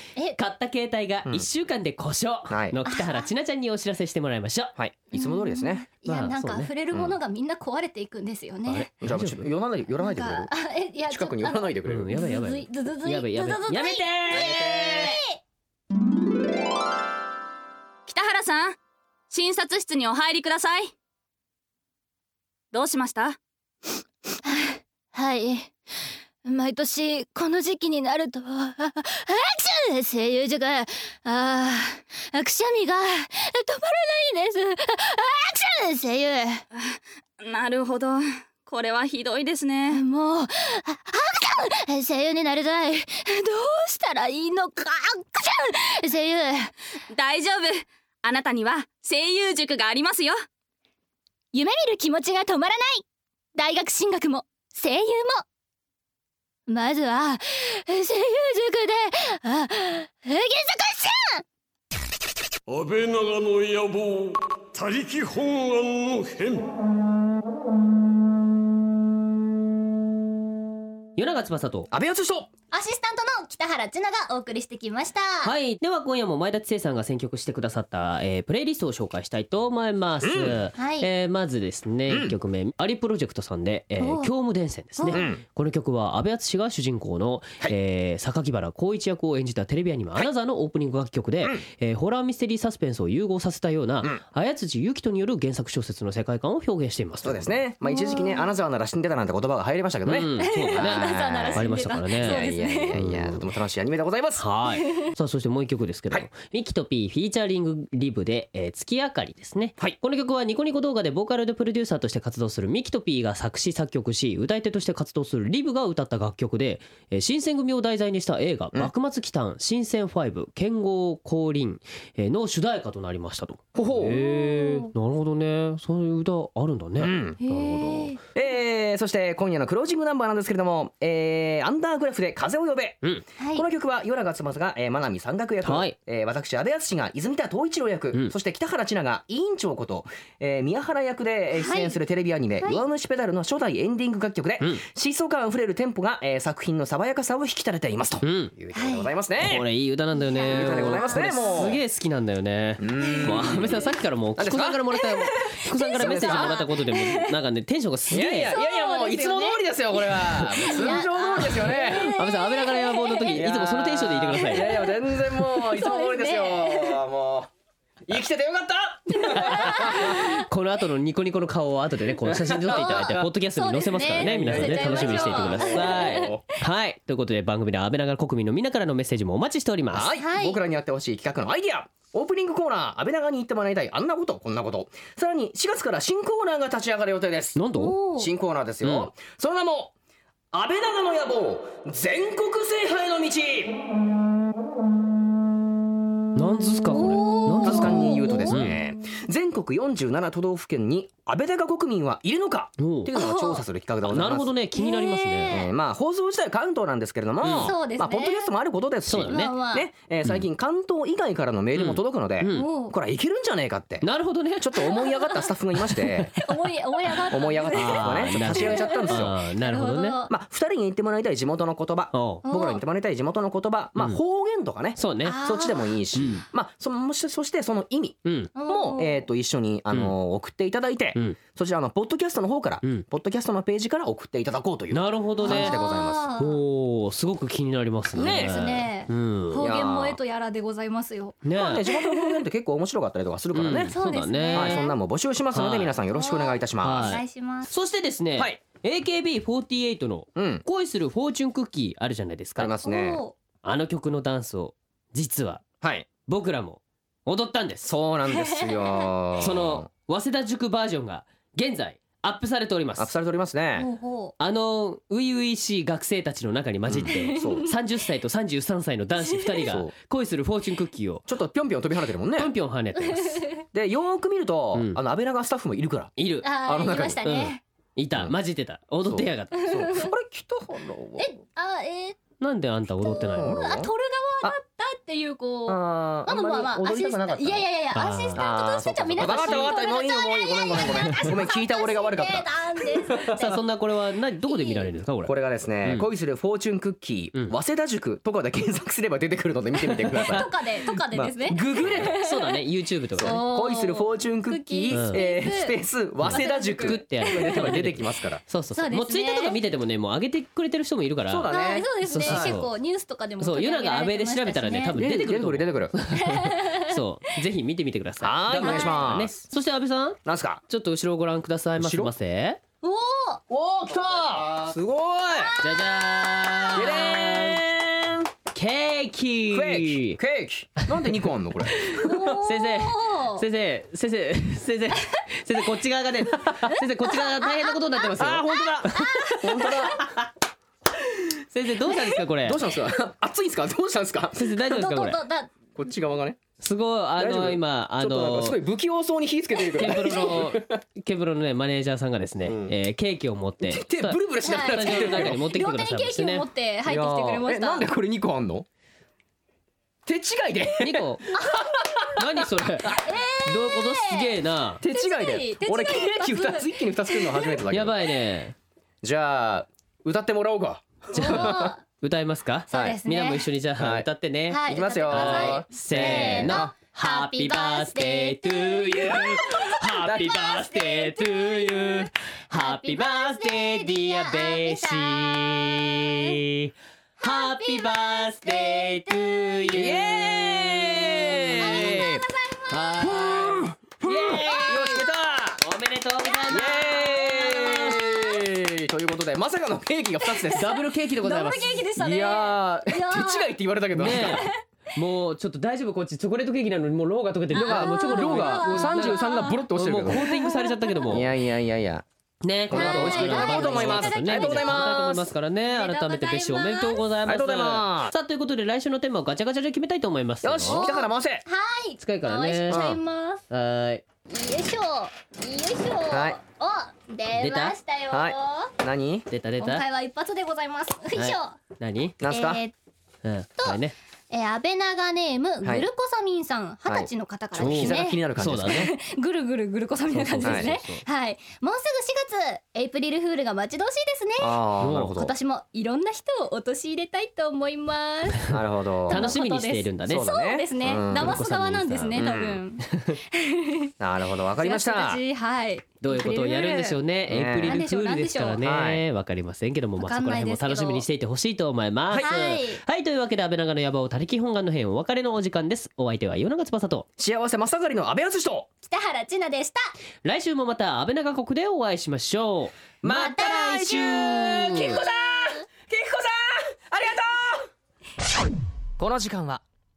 え買った携帯がうん1週間で故障はいの北原千奈ちゃんにお知らせしてもらいましょう。はいいつも通りですねいやまあなんかそうね触れるものがみんな壊れていくんですよあれねじゃあちょっと寄らない寄らないでくれなるんかあえいや近くに寄らないでくれうん、るやばいやばずずいい。ずずずいやばいやばいずずずいやめて北原さん診察室にお入りくださいどうしました はい毎年この時期になると ああちゅ声優塾ああくしゃみが止ま らないんですああちゅ声優なるほどこれはひどいですねもう、あ、あん 声優になりたい。どうしたらいいのか、あん声優。大丈夫あなたには声優塾がありますよ夢見る気持ちが止まらない。大学進学も、声優も。まずは、声優塾で、あ、原作し安倍長の野望他力本願の変夜長翼と。安倍敦人アシスタントの北原千奈がお送りしてきました。はいでは今夜も前田知世さんが選曲してくださった、えープレイリストを紹介したいと思います、はいえーまずですね、一曲目アリプロジェクトさんで「えー、おう教務伝線」ですね、うんこの曲は安部淳が主人公の、えー榊原浩一役を演じたテレビアニメ「アナザー」のオープニング楽曲で、えーホラーミステリーサスペンスを融合させたような、綾辻ゆきとによる原作小説の世界観を表現していますそうですねまあ一時期ねアナザーなら死んでたなんて言葉が入りましたけどうね、ん、そうだねアナザーなら死んでたありましたからねいやいやいやいやとても楽しいアニメでございますはい。さあそしてもう一曲ですけど、はいミキとピーフィーチャリングリブで、えー月明かりですね。この曲はニコニコ動画でボーカルでプロデューサーとして活動するミキとピーが作詞作曲し、歌い手として活動するリブが歌った楽曲で、えー新選組を題材にした映画、うん幕末奇譚新選5剣豪降臨、えーの主題歌となりましたと。ほほうへえ、なるほどね。そういう歌あるんだね。うんなるほど。えー、そして今夜のクロージングナンバーなんですけれども、えー、アンダーグラフで風を呼べ、うんはいこの曲は与良勝正が、えー、真波山岳役、はいえー私阿部淳が泉田藤一郎役、うんそして北原千奈が委員長こと、えー、宮原役でえーはい出演するテレビアニメ「はい弱虫ペダル」の初代エンディング楽曲で、うん疾走感あふれるテンポが、えー、作品の爽やかさを引き立てていますうと、ん。いうことでございますね。これいい歌なんだよね。いい歌でございますね俺もうすげえ好きなんだよね。もう安倍さんさっきからもうキ何ですコかさんからもらったキコさんからメッセージもらったことでもうなんかねテンションがすいげやえ。いやいやいやもういつも通りですよこれはもう通常通りですよね。安倍さん安倍らから野望の時いつもそのテンションでいてくださいいやいね。や全然もういつも通りですよ。もう生きててよかった。この後のニコニコの顔を後でねこう写真に撮っていただいて あーポッドキャストに載せますからねそうで皆すさんねね楽しみにしていてください。はいということで番組では安倍らが国民のみんなからのメッセージもお待ちしております。はい、はい僕らにやってほしい企画のアイディア。オープニングコーナー安倍長に言ってもらいたいあんなことこんなことさらに4月から新コーナーが立ち上がる予定ですなんとおー新コーナーですうんよ、その名も安倍長の野望全国制覇への道なんですかこれ。なんですか確かに言うとですね、全国47都道府県に安倍高国民はいるのかおうというのを調査する企画でございまなするほどね気になりますね。えーまあ放送自体関東なんですけれども、んそうですねまあポッドキャストもあることですしそうだねまあまあねえー最近関東以外からのメールも届くので、うんおうこれはいけるんじゃねえかってなるほどね。ちょっと思い上がったスタッフがいまして 思い思い上がった。思い上がったスタッフがねちょっと立ち上げちゃったんですよ。あーなるほどね。まあ、2人に言ってもらいたい地元の言葉おう僕らに言ってもらいたい地元の言葉、まあ、うん方言とかね、そうね。あーそっちでもいいし、うんまあ、そのもしそしてその意味うん。も、えー、と一緒に、あのー送っていただいて、うんそちらのポッドキャストの方から、うんポッドキャストのページから送っていただこうというなるほど感ねじで。ございます。す。おお、すごく気になりますね。ですねね、うん方言もえとやらでございますよ。ねまあね地元の方言って結構面白かったりとかするからね、うんそうですねはいそんなんも募集しますので皆さんよろしくお願いいたします、はいしますそしてですね、AKB48 の「恋するフォーチュンクッキー」あるじゃないですかありますねおの曲のダンスを実は僕らも踊ったんですそうなんですよ その早稲田塾バージョンが現在アップされておりますアップされておりますねほうほあの初々しい学生たちの中に混じって、三十30歳と33歳の男子2人そがう恋するフォーチュンクッキーをちょっとぴょんぴょん飛び跳ねてるもんねぴょんぴょん跳ねてますでよーく見ると、あの安倍長スタッフもいるからいるあーいましたね、うんいた混じってた踊ってやがったそうあれ北原えあえなんであんた踊ってないのー、あ取る側だったっていうこうあーまあまあまああんまりア踊りたシスくなかタったいやいやいやいやアシスタントとしてじゃ皆さんあーそうかそうかわ知ってるかったわかったもういいよもういいよごめんごめんごめん ごめん聞いた俺が悪かったなんですさあそんなこれは何どこで見られるんですかこれこれがですね、うん恋するフォーチュンクッキー、早稲田塾とかで検索すれば出てくるので見てみてく ださいとかでとかでですね、まあググ れとそうだね YouTube とかねそう恋するフォーチュンクッキー、うんえースペース早稲田塾作ってやる多分出てきますからそうそうそうそうですねもうツイッターとか見ててもねもう上げてくれてる人もいるからはいそうですねそうそう結構ニュースとかでもそう取り夜上げ中ら安れ倍てでまし調たしべたらね多分出てくると思う出てくるそうぜひ見てみてくださいはいお願いしますねそして安倍さん なんすかちょっと後ろをご覧くださいませませおおおお来たすごいじゃじゃーんケーキケーキケーキなんで二個あん のこれ先生先生先生先生先生こっち側がね先生こっち側が大変なことになってますよあ本当だ 本当だ先生どうしたんですかこれどうしたんですか熱いんですかどうしたんですか先生大丈夫ですかこれこっち側がねすごいあ大丈夫の今あちょっとなんのかすごい不器用そうに火つけてるけケ どンブロのケンブロのねマネージャーさんがですね、えーケーキを持って手ブルブルしながらスタジオの中に持ってきてくださいましてね両手にケーキを持って入ってきてくれましたいやーえなんでこれ二個あんの手違いで二個何それ、どういうことすげえな手違い手で違い俺手ケ違いーキ二つ一気に二つ食うの初めてだけどやばいねじゃあ歌ってもらおうかじゃあ歌いますかそうですみねんなも一緒にじゃあ歌ってね、はいいきますよせーのハッピーバースデートゥーユーハッピーバースデートゥーユーハッピーバースデーディアベーシーハッピーバースデートゥーユーイエーイイエーイよしおめでとうございますということでまさかのケーキが二つですダブルケーキでございますダブルケーキでしたねいやーいやー手違いって言われたけどなんかねもうちょっと大丈夫こっちチョコレートケーキなのにもうローが溶けてるあーもうチョコレートローがもう33がボロッと落ちてるけどもうコーティングされちゃったけどもいやいやいやいやねこの後美味しくいただこうと思いますはいありがとうございますありがとうございますからね改めて別紙おめでとうございますありがとうございますさあということで来週のテーマをガチャガチャで決めたいと思いますよし来たから回せはい近いからね回しちゃいまはーいすよいしょよいしょはいお出ましたよ何出た出今回たは一発でございますよいしょ、は何なんすかえーうんはいねえー、安倍長ネームはいグルコサミンさん二十、歳の方からですね、そうだねぐるぐるぐるこさみな感じですねそうそうそうはいもうすぐ4月エイプリルフールが待ち遠しいですねあーなるほど今年もいろんな人を陥れたいと思いますなるほど楽しみにしているんだねそうですねうん騙す側なんですねうん多分なるほどわかりました私たちはいどういうことをやるんでしょう ね。エイプリルフールですからね。わかりませんけども、まあ、わかそんこらない辺でもすけど楽しみにしていてほしいと思います。はいはいはいというわけで、安倍長の野望、他力本願の編、お別れのお時間です。お相手は、世永翼と。幸せまさがりの安倍敦人。北原千奈でした来週もまた、安倍長国でお会いしましょう。また来週。キキコさんキキコさんありがとうこの時間は